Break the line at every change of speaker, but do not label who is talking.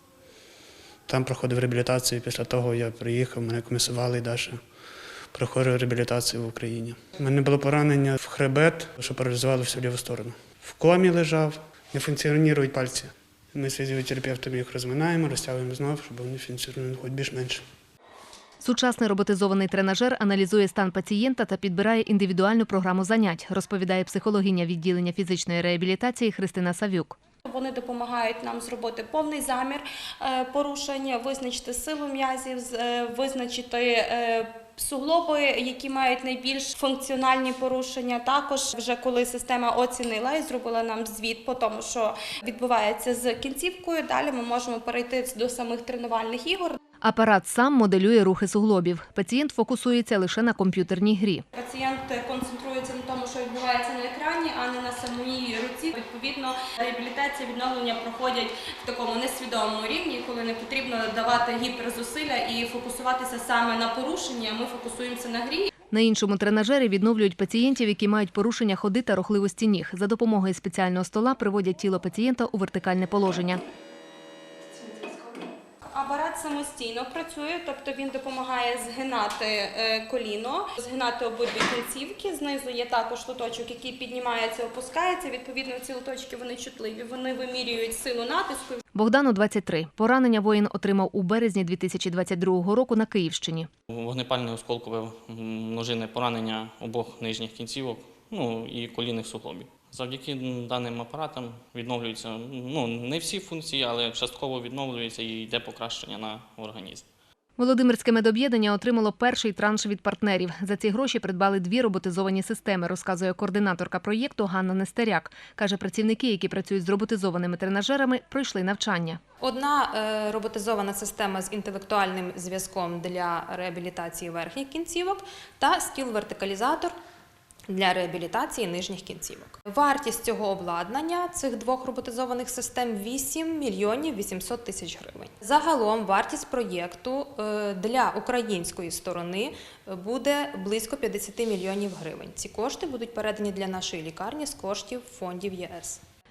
Там проходив реабілітацію. Після того я приїхав, мене комісували і далі. Проходив реабілітацію в Україні. У мене було поранення в хребет, що паралізувало всю ліву сторону. В комі лежав, не функціонують пальці. Ми з фізіотерапевтом їх розминаємо, розтягуємо знову, щоб вони функціонували хоч більш-менш.
Сучасний роботизований тренажер аналізує стан пацієнта та підбирає індивідуальну програму занять, розповідає психологиня відділення фізичної реабілітації Христина Савюк.
Вони допомагають нам зробити повний замір е, порушення, визначити силу м'язів, з- е, визначити е, суглоби, які мають найбільш функціональні порушення. Також вже коли система оцінила і зробила нам звіт по тому, що відбувається з кінцівкою. Далі ми можемо перейти до самих тренувальних ігор.
Апарат сам моделює рухи суглобів. Пацієнт фокусується лише на комп'ютерній грі.
Пацієнт концентрується на тому, що відбувається на екрані, а не на самій руці. Відповідно, реабілітація відновлення проходять в такому несвідомому рівні, коли не потрібно давати гіперзусилля і фокусуватися саме на порушенні. а Ми фокусуємося на грі.
На іншому тренажері відновлюють пацієнтів, які мають порушення ходи та рухливості ніг. За допомогою спеціального стола приводять тіло пацієнта у вертикальне положення.
Апарат самостійно працює, тобто він допомагає згинати е, коліно, згинати обидві кінцівки. Знизу є також лоточок, який піднімається, опускається. Відповідно, ці лоточки вони чутливі. Вони вимірюють силу натиску.
Богдану 23. Поранення воїн отримав у березні 2022 року на Київщині.
Вогнепальне осколкове множинне поранення обох нижніх кінцівок, ну і колінних суглобів. Завдяки даним апаратам відновлюються ну не всі функції, але частково відновлюються і йде покращення на організм.
Володимирське медоб'єднання отримало перший транш від партнерів. За ці гроші придбали дві роботизовані системи, розказує координаторка проєкту Ганна Нестеряк. Каже, працівники, які працюють з роботизованими тренажерами, пройшли навчання.
Одна е, роботизована система з інтелектуальним зв'язком для реабілітації верхніх кінцівок та стіл-вертикалізатор для реабілітації нижніх кінцівок. Вартість цього обладнання цих двох роботизованих систем 8 мільйонів 800 тисяч гривень. Загалом вартість проєкту е, для української сторони е, буде близько 50 мільйонів гривень. Ці кошти будуть передані для нашої лікарні з коштів фондів ЄС.